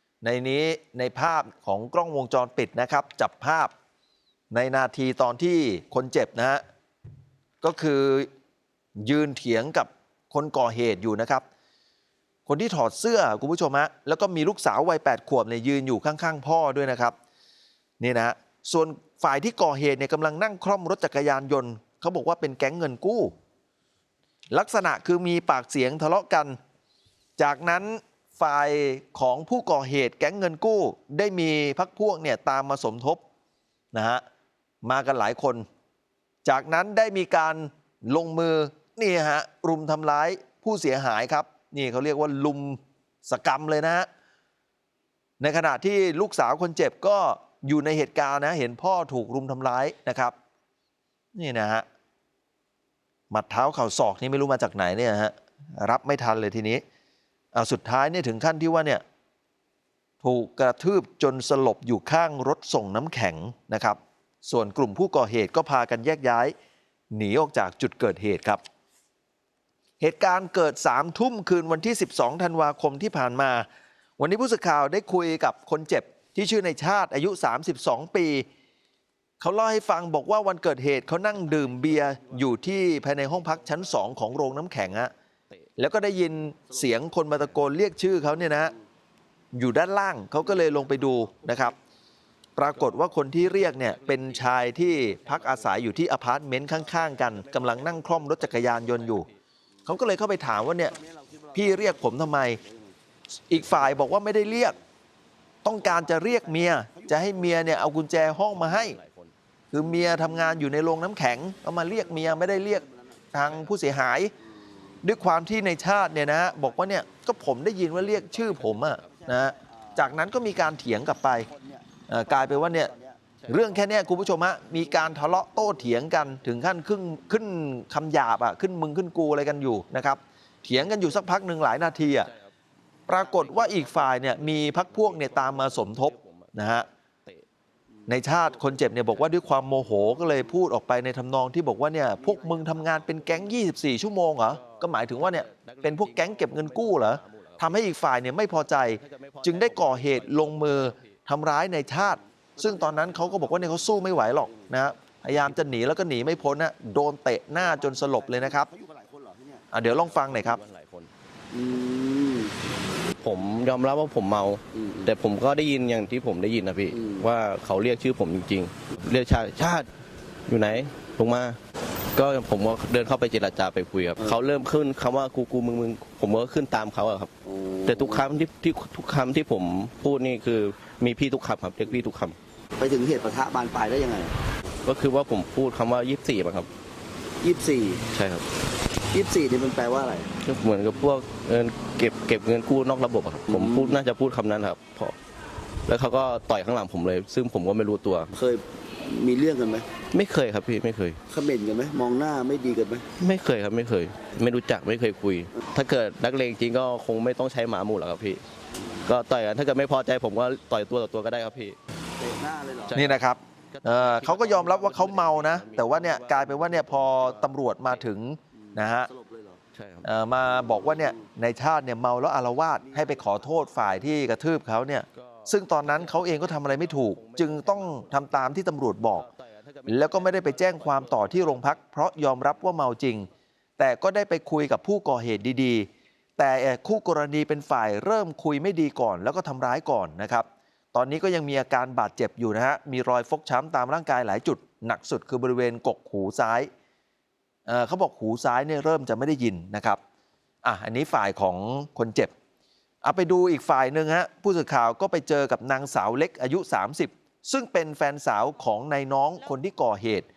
ในนี้ในภาพของกล้องวงจรปิดนะครับ จับภาพ ในนาทีตอนที่คนเจ็บนะฮะก็คือยืนเถียงกับคนก่อเหตุอยู่นะครับ คนที่ถอดเสื้อคุณผู้ชมฮะแล้วก็มีลูกสาววัย8ขวบเนี่ยยืนอยู่ข้างๆ พ่อด้วยนะครับนี่นะฮะส่วนฝ่ายที่ก่อเหตุเนี่ยกำลังนั่งคล่อมรถจักรยานยนต์เขาบอกว่าเป็นแก๊งเงินกู้ ลักษณะคือมีปากเสียงทะเลาะกัน จากนั้นฝ่ายของผู้ก่อเหตุแก๊งเงินกู้ ได้มีพักพวกเนี่ยตามมาสมทบนะฮะ มากันหลายคน จากนั้นได้มีการลงมือนี่ฮะรุมทำร้ายผู้เสียหายครับ นี่เขาเรียกว่าลุมสกรรมเลยนะฮะในขณะที่ลูกสาวคนเจ็บก็อยู่ในเหตุการณ์นะเห็นพ่อถูกรุมทำร้ายนะครับ นี่นะฮะหมัดเท้าเข่าศอกนี่ไม่รู้มาจากไหนเนี่ยฮะรับไม่ทันเลยทีนี้เอาสุดท้ายเนี่ยถึงขั้นที่ว่าเนี่ยถูกกระทืบจนสลบอยู่ข้างรถส่งน้ำแข็งนะครับ ส่วนกลุ่มผู้ก่อเหตุก็พากันแยกย้าย หนีออกจากจุดเกิดเหตุครับ เหตุการณ์เกิด3ามทุ่มคืนวันที่ 12 ธันวาคมที่ผ่านมา วันนี้ผู้สื่อข่าวได้คุยกับคนเจ็บที่ชื่อในชาติอายุ 32 ปี เขาเล่าให้ฟังบอกว่าวันเกิดเหตุเขานั่งดื่มเบียร์อยู่ที่ภายในห้องพักชั้น2ของโรงน้ำแข็งอะแล้วก็ได้ยินเสียงคนมาตะโกนเรียกชื่อเขาเนี่ยนะ อยู่ด้านล่างเขาก็เลยลงไปดูนะครับ ปรากฏว่าคนที่เรียกเนี่ยเป็นชายที่พักอาศัยอยู่ที่อพาร์ตเมนต์ข้างๆ กันกำลังนั่งคล่อมรถจักรยานยนต์อยู่ เขาก็เลยเข้าไปถามว่าเนี่ยพี่เรียกผมทำไม อีกฝ่ายบอกว่าไม่ได้เรียก ต้องการจะเรียกเมีย จะให้เมียเนี่ยเอากุญแจห้องมาให้ คือเมียทำงานอยู่ในโรงน้ำแข็งเอามาเรียกเมียไม่ได้เรียกทางผู้เสียหาย ด้วยความที่ในชาติเนี่ยนะฮะบอกว่าเนี่ยก็ผมได้ยินว่าเรียกชื่อผมอะนะจากนั้นก็มีการเถียงกลับไป กลายเป็นว่าเนี่ยเรื่องแค่นี้คุณผู้ชมฮะมีการทะเลาะโต้เถียงกันถึงขั้นขึ้นขึ้นคำหยาบอะขึ้นมึงขึ้นกูอะไรกันอยู่นะครับ เถียงกันอยู่สักพักหนึ่งหลายนาทีอะปรากฏว่าอีกฝ่ายเนี่ยมีพักพวกเนี่ยตามมาสมทบนะฮะในชาติคนเจ็บเนี่ยบอกว่าด้วยความโมโหก็เลยพูดออกไปในทำนองที่บอกว่าเนี่ยพวกมึงทำงานเป็นแก๊ง 24 ชั่วโมงเหรอก็หมายถึงว่าเนี่ยเป็นพวกแก๊งเก็บเงินกู้เหรอทำให้อีกฝ่ายเนี่ยไม่พอใจ จึงได้ก่อเหตุลงมือ ทำร้ายในชาติ ซึ่งตอนนั้นเขาก็บอกว่าเนี่ยเขาสู้ไม่ไหวหรอกนะฮะพยายามจะหนีแล้วก็หนีไม่พ้นนะโดนเตะหน้าจนสลบเลยนะครับเขาอยู่กันหลายคนเหรอที่เนี่ยอะเดี๋ยวลองฟังหน่อยครับหลายคนอืมผมยอมรับว่าผมเมาอืมแต่ผมก็ได้ยินอย่างที่ผมได้ยินนะพี่อืมว่าเขาเรียกชื่อผมจริง ๆ เรียกชาติชาติอยู่ไหนลงมา ก็ผมก็เดินเข้าไปเจรจาไปคุยครับเขาเริ่มขึ้นคำว่ากูกูมึงมึงผมก็ขึ้นตามเขาอะครับโอ้แต่ทุกคำที่ที่ทุกคำที่ผมพูดนี่คือ มีพี่ทุกคำครับเรียกพี่ทุกคำไปถึงเหตุปะทะบานปลายได้ยังไง ก็คือว่าผมพูดคำว่ายี่สิบสี่ครับยี่สิบสี่ใช่ครับยี่สิบสี่นี่มันแปลว่าอะไรก็เหมือนกับพวกเงินเก็บเก็บเงินกู้นอกระบบอะครับผมอืมพูดน่าจะพูดคำนั้นครับพอแล้วเขาก็ต่อยข้างหลังผมเลย ซึ่งผมก็ไม่รู้ตัว เคยมีเรื่องกันไหม ไม่เคยครับพี่ไม่เคยเขม่นกันไหมมองหน้าไม่ดีกันไหมไม่เคยครับไม่เคย ไม่รู้จักไม่เคยคุย ถ้าเกิดนักเลงจริงก็คงไม่ต้องใช้หมาหมู่หรอกครับพี่ ก็ต่อยกันถ้าเกิดไม่พอใจผมก็ต่อยตัวต่อตัวก็ได้ครับพี่เตะหน้าเลยเหรอใช่นี่นะครับเอ่อเขาก็ยอมรับว่าเขาเมานะ แต่ว่าเนี่ยกลายเป็นว่าเนี่ยพอตำรวจมาถึงนะฮะสลบเลยเหรอใช่ครับเอ่อมาบอกว่าเนี่ยในชาติเนี่ยเมาแล้วอารวาสให้ไปขอโทษฝ่ายที่กระทืบเขาเนี่ยซึ่งตอนนั้นเขาเองก็ทำอะไรไม่ถูก จึงต้องทำตามที่ตำรวจบอก แล้วก็ไม่ได้ไปแจ้งความต่อที่โรงพัก เพราะยอมรับว่าเมาจริง แต่ก็ได้ไปคุยกับผู้ก่อเหตุดีๆ แต่คู่กรณีเป็นฝ่ายเริ่มคุยไม่ดีก่อน แล้วก็ทำร้ายก่อนนะครับ ตอนนี้ก็ยังมีอาการบาดเจ็บอยู่นะฮะมีรอยฟกช้ำตามร่างกายหลายจุด หนักสุดคือบริเวณกกหูซ้ายเเขาบอกหูซ้ายเนี่ยเริ่มจะไม่ได้ยินนะครับอะอันนี้ฝ่ายของคนเจ็บเอาไปดูอีกฝ่ายหนึ่งฮะผู้สื่อข่าวก็ไปเจอกับนางสาวเล็กอายุ 30 ซึ่งเป็นแฟนสาวของนายน้องคนที่ก่อเหตุ